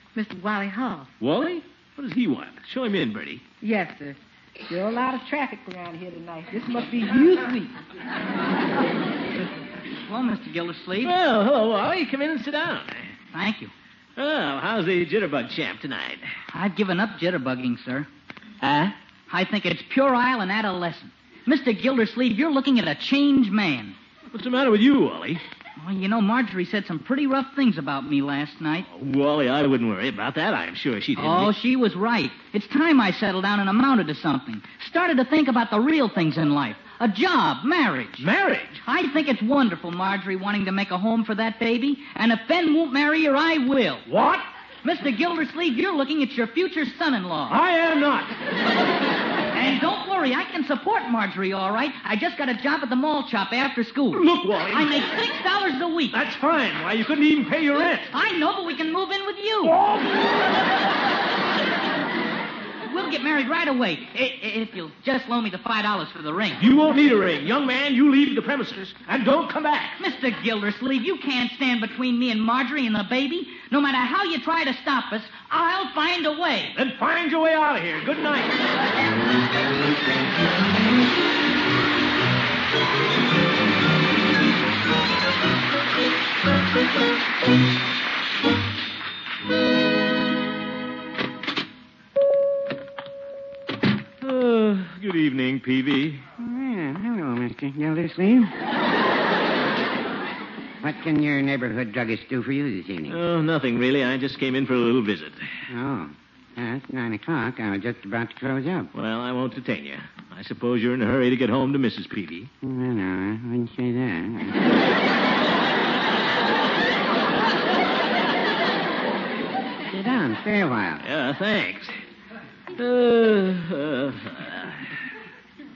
Mr. Wally Hall. Wally? What does he want? Show him in, Bertie. Yes, sir. There are a lot of traffic around here tonight. This must be youth week. Well, Mr. Gildersleeve. Well, hello, Wally. Come in and sit down. Thank you. Oh, how's the jitterbug champ tonight? I've given up jitterbugging, sir. Huh? I think it's puerile and adolescent. Mr. Gildersleeve, you're looking at a changed man. What's the matter with you, Wally? Well, you know, Marjorie said some pretty rough things about me last night. Wally, I wouldn't worry about that. I'm sure she didn't. Oh, she was right. It's time I settled down and amounted to something. Started to think about the real things in life a job, marriage. Marriage? I think it's wonderful, Marjorie wanting to make a home for that baby. And if Ben won't marry her, I will. What? Mr. Gildersleeve, you're looking at your future son in law. I am not. And don't worry, I can support Marjorie, all right? I just got a job at the mall shop after school. Look, Wally. I make six dollars a week. That's fine. Why, you couldn't even pay your rent. I know, but we can move in with you. We'll get married right away. i- i- If you'll just loan me the five dollars for the ring. You won't need a ring. Young man, you leave the premises and don't come back. Mr. Gildersleeve, you can't stand between me and Marjorie and the baby. No matter how you try to stop us, I'll find a way. Then find your way out of here. Good night. Uh, good evening, PV. Well, hello, Mr. Gildersleeve. what can your neighborhood druggist do for you this evening? Oh, nothing really. I just came in for a little visit. Oh, uh, it's nine o'clock. I was just about to close up. Well, I won't detain you. I suppose you're in a hurry to get home to Mrs. Peavy. No, no, I wouldn't say that. Sit down. Stay a while. Yeah, thanks. Uh, uh,